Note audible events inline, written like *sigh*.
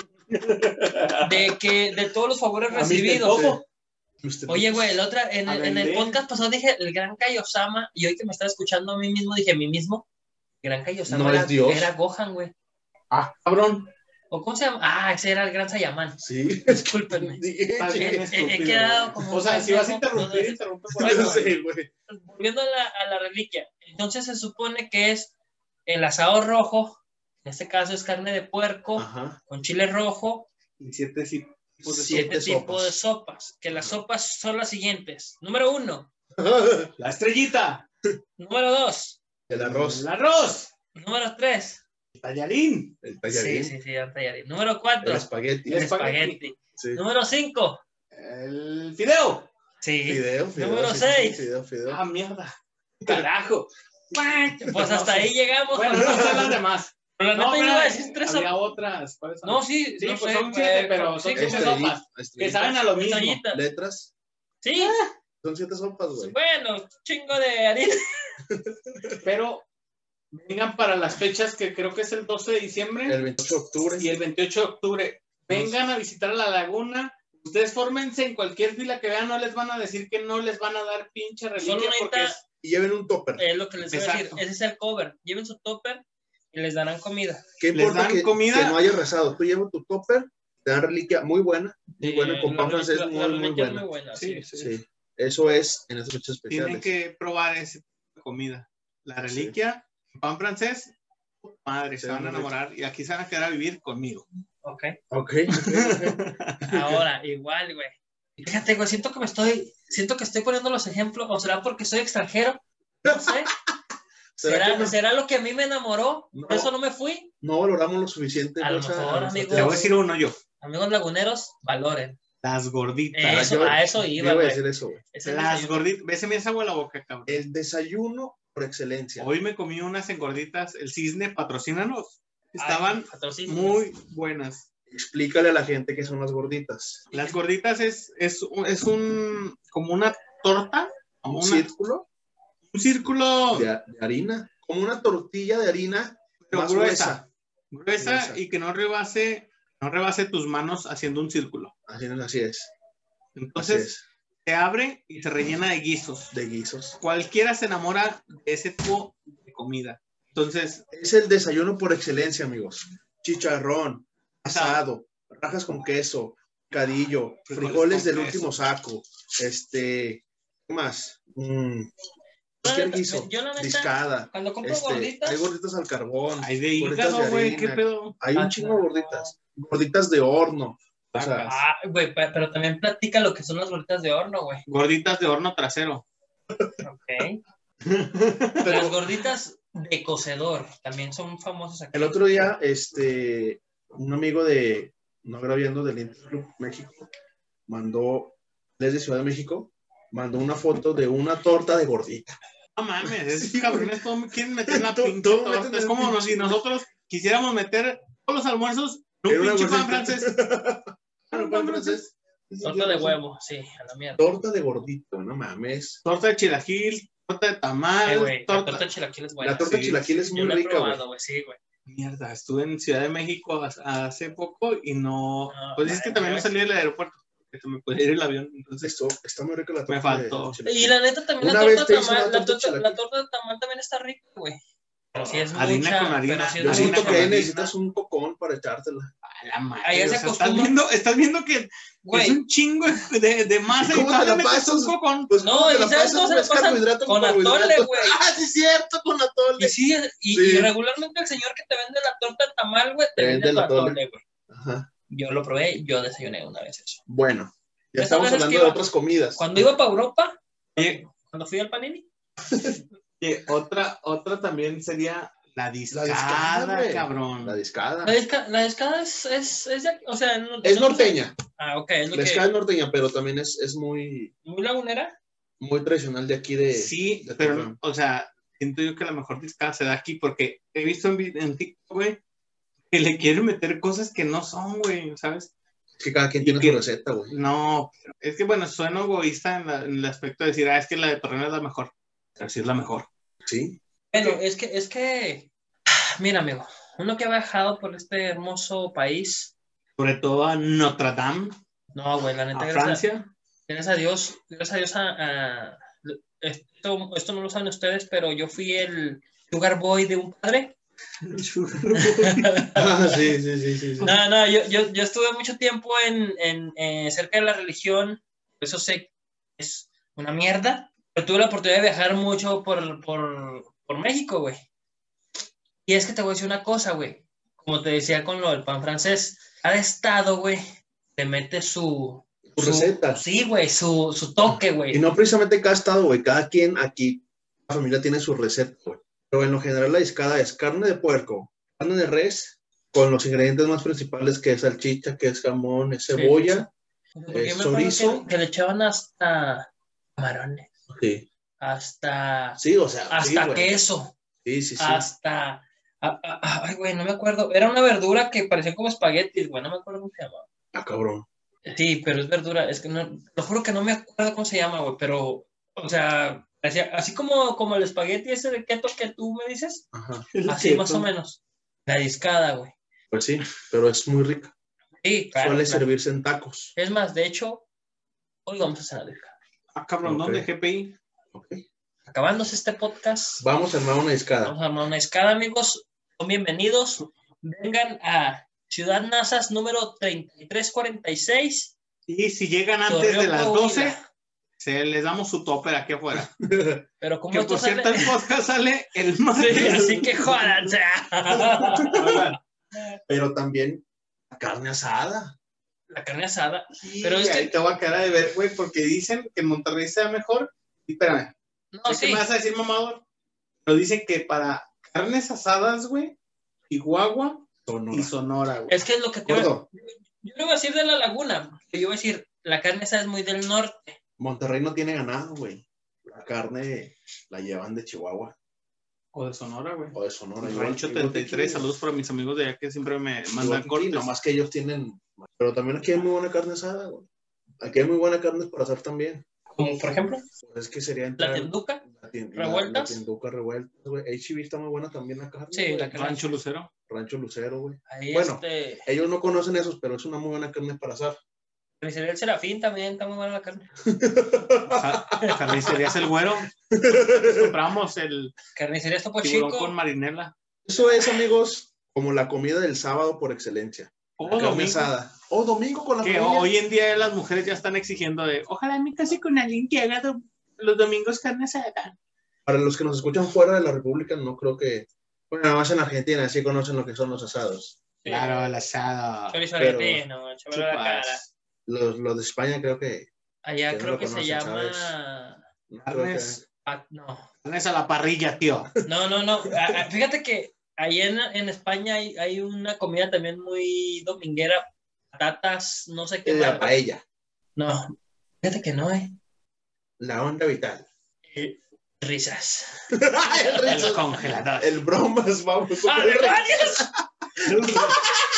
de que de todos los favores A mí te recibidos. toco. Usted- Oye, güey, la otra, en A el, en el vender. podcast pasado dije el gran Kaiosama, y hoy que me estaba escuchando a mí mismo, dije mí mismo, el gran Kaiosama No era, es Dios. era Gohan, güey. Ah, cabrón. ¿O cómo se llama? Ah, ese era el gran Sayaman. Sí. Discúlpenme. Está Sí, *laughs* bien He- he estúpido, güey. quedado como O sea, un si vas a pendejo, interrumpir, no, interrumpe por *laughs* algo. sí, güey. volviendo a la, a la reliquia, entonces se supone que es el asado rojo, en este caso es carne de puerco Ah. Ajá. con chile rojo, Y siete sí. Pues de siete sopas. tipos de sopas, que las sopas son las siguientes. Número uno, La estrellita. número dos, *laughs* El arroz. El arroz. número tres, El tallarín. El sí, tallarín. sí, sí, ya tallarín. número cuatro, El el espagueti. el espagueti, espagueti. Sí. número cinco, El fideo. sí, Fideo, fideo. sí, Número sí, sí, seis. Fideo, fideo. Ah, mierda. Carajo. *laughs* pues hasta ahí llegamos. Bueno, no son las demás. Pero la No, neta yo mira, iba a decir tres había sopas. otras. ¿Cuáles son? No, sí, Sí, no pues sé, son siete, eh, pero son sí, siete como- Estrellita, sopas, Que estrellita. saben a lo mismo. estrellitas. Letras. Sí, pues, Son siete sopas, güey. bueno, chingo de harina. Pero vengan para las fechas que creo que es el 12 de diciembre. El 28 de octubre. y el 28 de octubre. Vengan a visitar la laguna. Ustedes fórmense en cualquier fila que vean, no les van a decir que no les van a dar pinche reliquia Solo porque neta es- Y lleven un topper. Es lo que les iba a decir. Exacto. Ese es el cover. Lleven su topper y les darán comida. ¿Qué les importa dan que, comida? que no haya rezado? Tú llevas tu topper, te dan reliquia muy buena. Muy buena, Eh, con la pan francés reliquia- muy, la muy reliquia es buena. muy buena, Sí, sí. sí. Sí. Eso es en esas fechas tienen especiales. que probar ese tipo de comida. La reliquia, pan francés, madre, se Sí, van muy a rico. enamorar y aquí se van a quedar a vivir conmigo. Ok. Ok. Ahora, igual, güey. Fíjate, güey, siento que me estoy, siento que estoy poniendo los ejemplos, o será porque soy extranjero, no sé, ¿Será, será, que no, será lo que a mí me enamoró, No. por eso no me fui. no valoramos lo suficiente? A lo pues, mejor, amigo. Te voy a decir uno yo. Amigos laguneros, valoren. Las gorditas. Para Eso, yo- a eso Yo iba, iba a güey. decir eso, güey. Ese Las desayuno. gorditas. Ves, se me hace agua la boca, cabrón. El desayuno por excelencia. Hoy me comí unas engorditas. El cisne, patrocínanos. Ay, Estaban patrocinios. muy buenas. Explícale a la gente qué son las gorditas. Las gorditas es, es, un- es un como una torta, o Un una- círculo un círculo de, ha- de harina. Como una tortilla de harina pero más gruesa, gruesa, Gruesa. y que no rebase, no rebase tus manos haciendo un círculo. Así, es, así es. Así Entonces se abre y se rellena de guisos. es. De guisos. Cualquiera se enamora de ese tipo de comida. Entonces, Es el desayuno por excelencia, amigos. Chicharrón, asado, rajas con queso, cadillo, Frijoles frijoles con del queso. último saco. Este, ¿qué más? Mm, cualquier guiso, Yo la neta, discada. cuando compro Este, gorditas, hay gorditas al carbón. hay de Gorditas de hígado, güey, qué harina. pedo. Hay un Ah, chingo no. de gorditas. Gorditas de horno. Tacas. Ah, güey, pe- pero también platica lo que son las gorditas de horno, güey. Gorditas de horno trasero. *laughs* Ok. Las Pero gorditas de cocedor también son famosas acá. el otro día, este, un amigo de, no agraviando, del Inter Club México, mandó, desde Ciudad de México, mandó una foto de una torta de gordita. No mames, esos Sí, cabrones todo me quieren meter la Todo- pinche todo torta. meten Es en como pinche- si nosotros quisiéramos meter todos los almuerzos en Era un una pinche pan gordita. francés. Era *laughs* un pan francés. Torta de huevo, sí, a la mierda. Torta de gordito, no mames. Torta de chilajil, torta de tamal, Eh, güey, la torta... torta de chilaquil es buena. la torta de sí, chilaquil es Yo muy la he rica, güey. probado, güey, sí, güey. Mierda, estuve en Ciudad de México hace- hace poco y no... No, pues es que madre, también no güey. salí del aeropuerto, porque se me podía ir el avión, entonces... Esto- está muy rica la torta. Me faltó. de chilaquil. Y la neta también Una la vez torta, te hice tamal, una la, torta torta, chilaquil. la torta de tamal también está rica, güey. Pero sí es Harina mucha. con harina. pero sí Yo es Una siento mucha que ahí harina. necesitas un cocón para echártela. A la madre, Allá o se sea, estás, acostumbra- viendo, estás viendo que es Güey, un chingo de, de masa ¿Y y cómo te todavía la metes pasas? un cocón. Pues, No, ¿cómo te ¿y la sabes pasas? cómo se Pues, la pasan? carbohidrato Con carbohidrato. atole, güey. Ah, sí, es cierto, con y atole. sí, y, Sí. y regularmente el señor que te vende la torta de tamal, güey, te Te vende vende la la torta. torta, güey. Ajá. Yo lo probé, yo desayuné una vez eso. Bueno, ya Esas estamos veces que hablando de iba- otras comidas. Cuando iba para Europa, Oye, cuando fui al Panini, oye, otra, otra también sería la discada, güey. cabrón. La discada. la escada, la escada es, es, es de aquí, o sea, no- Es no- norteña. Ah, ok, es lo La que- discada es norteña, pero también es, es muy, muy lagunera. muy tradicional de aquí de... Sí, de pero, Torreón. o sea, siento yo que la mejor discada se da aquí porque he visto en, vi- en TikTok, güey, que le quieren meter cosas que no son, güey, ¿sabes? Es que cada quien ¿Y tiene qué? su receta, güey. No, pero es que, bueno, sueno egoísta en, la- en el aspecto de decir, ah, es que la de Torreón es la mejor. Pero sí es la mejor. Sí. *laughs* Bueno, es que, es que, *sighs* mira, amigo, uno que ha viajado por este hermoso país, Sobre todo a Notre Dame, no, güey, la a neta, gracias, Francia. *laughs* Gracias a Dios, gracias a Dios a, a- esto, esto no lo saben ustedes, pero yo fui el sugar boy de un padre. Ah, sí, sí, sí, sí. sí. No, no, yo, yo, yo estuve mucho tiempo en, en, eh, cerca de la religión, por eso sé que es una mierda, pero tuve la oportunidad de viajar mucho por, por, por México, güey. Y es que te voy a decir una cosa, güey. Como te decía con lo del pan francés, cada estado, güey, te mete su... Su receta. Sí, güey, su, su toque, güey. Y no precisamente cada estado, güey. Cada quien aquí, la familia tiene su receta, güey. Pero en lo general la discada es carne de puerco, carne de res, con los ingredientes más principales que es salchicha, que es jamón, es Sí. cebolla. Porque Eh, yo me acuerdo chorizo. que, que le echaban hasta camarones, Sí. hasta, Sí, o sea. sí, hasta güey. queso, Sí, sí, sí. hasta... a- a- a- ay, güey, no me acuerdo. Era una verdura que parecía como espaguetis, güey, no me acuerdo cómo se llamaba. Ah, cabrón. Sí, pero es verdura, es que no, lo juro que no me acuerdo cómo se llama, güey, pero, o sea, parecía- así como, como el espagueti ese de keto que tú me dices, Ajá. así más o menos. La discada, güey. Pues sí, pero es muy rica. Sí, claro, Suele claro. servirse en tacos. Es más, de hecho, hoy vamos a hacer la discada. Ah, cabrón, Ok. ¿dónde? GPI. Ok. Acabándose este podcast, Vamos a armar una discada. Vamos a armar una escala, amigos. Son bienvenidos. Vengan a Ciudad Nazas número 3346. Y si llegan antes Torreón, de las Coahuila. 12, se les damos su topper aquí afuera. Pero como Que esto por cierto, sale... el podcast sale el *laughs* *laughs* Sí, *laughs* martes. así que jódanse. Pero también carne asada. La carne asada. Sí, Pero es ahí que- te voy a quedar de ver, güey, porque dicen que en Monterrey sea mejor. Y espérame, No, sé que sí. me vas a decir mamador? Pero dicen que para carnes asadas, güey, Chihuahua y Sonora. Sonora, güey. Es que es lo que te iba- Gordo, Yo no iba a decir de la laguna. pero Yo iba a decir, la carne asada es muy del norte. Monterrey no tiene ganado, güey. La carne la llevan de Chihuahua O de Sonora, güey. o de Sonora. igual- Pues Rancho igual que 33, aquí, saludos para mis amigos de allá que siempre me igual mandan que cortes. aquí, nomás que ellos tienen. Pero también aquí hay muy buena carne asada, güey. Aquí hay muy buena carne para hacer también. Como, por ejemplo, Pues es que sería la entrar. tenduca. la tien- La, la ¿Revueltas? tienduca revueltas, güey. HB está muy buena también la carne. Sí, güey. la carne. Rancho Lucero. Rancho Lucero, güey. Ahí Bueno. este... Ellos no conocen esos, pero es una muy buena carne para asar. Carnicería El Serafín también está muy buena la carne. Ja- Carnicerías el *laughs* güero. Compramos el Carnicería Topo tiburón Chico. con marinela. Eso es, amigos, como la comida del sábado por excelencia. Oh, La carne domingo. asada. O domingo con la que familia. hoy en día las mujeres ya están exigiendo de ojalá me case con alguien que haga do- los domingos carne asada. Para los que nos escuchan fuera de la República, no creo que. Bueno, nada más en Argentina sí conocen lo que son los asados. Claro, el asado. Chorizoretino, chupalo la Chupas. cara. Los, los de España creo que. Allá Que no creo lo que se conocen, llama. ¿sabes? creo que- Carnes, Ah, no. carnes a la parrilla, tío. No, no, no. Ah, ah, Fíjate que ahí en, en España hay, hay una comida también muy dominguera. Patatas, no sé qué. La pata- paella, No. Fíjate que no, eh. la onda vital. *laughs* Eh, Risas. el, *laughs* El Rizzo- congelador. el bromas, vamos. *laughs* ¡Ah, demonios!